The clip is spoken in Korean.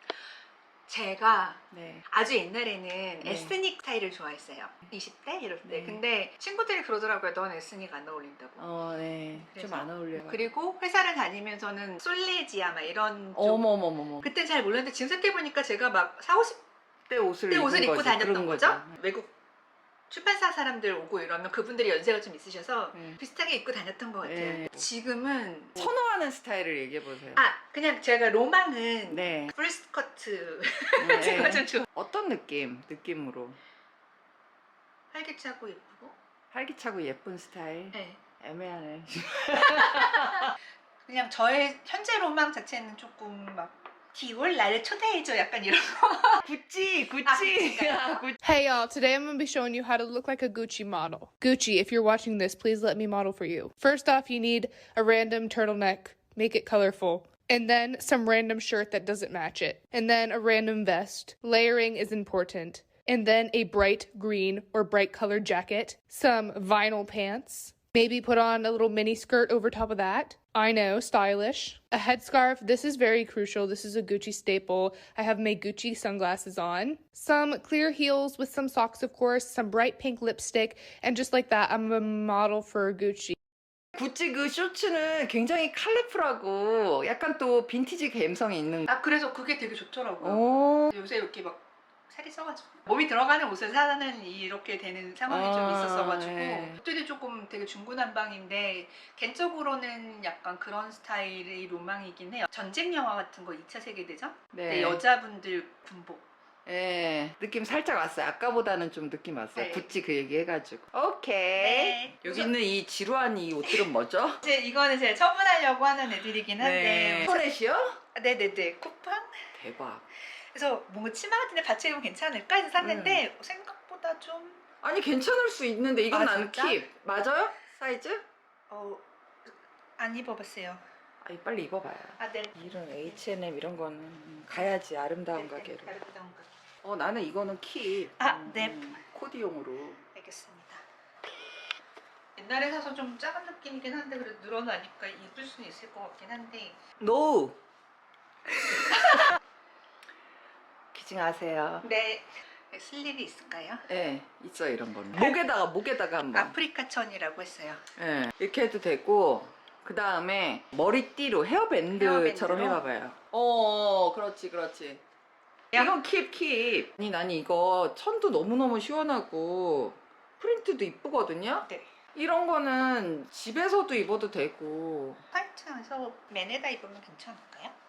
제가 네. 아주 옛날에는 네. 에스닉 스타일을 좋아했어요. 20대 이럴 때. 네. 근데 친구들이 그러더라고요. 넌 에스닉 안 어울린다고. 어, 네. 좀 안 어울려요. 그리고 회사를 다니면서는 솔레지아 막 이런 좀 어머머머머. 그때 잘 몰랐는데 지금 생각해보니까 제가 막 4, 50대 그때 옷을 옷을 입은 입고 거지. 다녔던 그런 거죠. 외국 출판사 사람들 오고 이러면 그분들이 연세가 좀 있으셔서 네. 비슷하게 입고 다녔던 것 같아요. 네. 지금은 선호하는 스타일을 얘기해 보세요. 아 그냥 제가 로망은 네. 풀스커트 네. 제가 좀 좋아 어떤 느낌? 느낌으로 활기차고 예쁘고 활기차고 예쁜 스타일. 네. 애매하네. 그냥 저의 현재 로망 자체는 조금 막 초대해줘 약간 이런 거. Hey y'all, today I'm gonna be showing you how to look like a Gucci model. Gucci, if you're watching this, please let me model for you. First off, you need a random turtleneck, make it colorful. And then some random shirt that doesn't match it. And then a random vest. Layering is important. And then a bright green or bright colored jacket. Some vinyl pants. Maybe put on a little mini skirt over top of that I know, stylish. A headscarf. This is very crucial. This is a Gucci staple. I have my Gucci sunglasses on. Some clear heels with some socks, of course, some bright pink lipstick, and just like that, I'm a model for Gucci. 구찌 그 쇼츠는 굉장히 컬러풀하고 약간 또 빈티지 감성이 있는 아 그래서 그게 되게 좋더라고요. 요새 이렇게 막 살이 써가지고 몸이 들어가는 옷을 사는 이렇게 되는 상황이 좀 아, 있었어가지고 네. 그때도 조금 되게 중구난방인데 개인적으로는 약간 그런 스타일이 로망이긴 해요 전쟁 영화 같은 거 2차 세계대전 네. 때 여자분들 군복 예, 느낌 살짝 왔어요. 아까보다는 좀 느낌 왔어요. 네. 구찌 그 얘기 해가지고. 오케이. 네. 여기 있는 이 지루한 이 옷들은 뭐죠? 이제 이거는 제가 처분하려고 하는 애들이긴 한데 포넷이요? 아, 네네네 쿠팡 대박. 그래서 뭔가 치마 같은데 받쳐 입으면 괜찮을까 해서 샀는데 생각보다 좀 아니 괜찮을 수 있는데 이건 아, 난 진짜? 킵. 맞아요? 사이즈? 어, 안 입어봤어요. 아니 빨리 입어봐요. 아, 네. 이런 H&M 이런 거는 가야지 아름다운 가게로. 아름다운 가게. 어 나는 이거는 킵. 아, 음, 네. 음, 코디용으로. 알겠습니다. 옛날에 사서 좀 작은 느낌이긴 한데 그래도 늘어나니까 입을 수는 있을 것 같긴 한데 노. 기증하세요. 네. 쓸 일이 있을까요? 예, 있어 이런 거는. 목에다가 목에다가 한번. 아프리카 천이라고 했어요. 예, 이렇게 해도 되고 그 다음에 머리띠로 헤어밴드처럼 헤어밴드로? 해봐봐요. 어, 그렇지, 그렇지. 이건 킵, 킵. 아니, 난 이거 천도 너무 너무 시원하고 프린트도 이쁘거든요? 네. 이런 거는 집에서도 입어도 되고, 화이트에서 맨에다 입으면 괜찮을까요?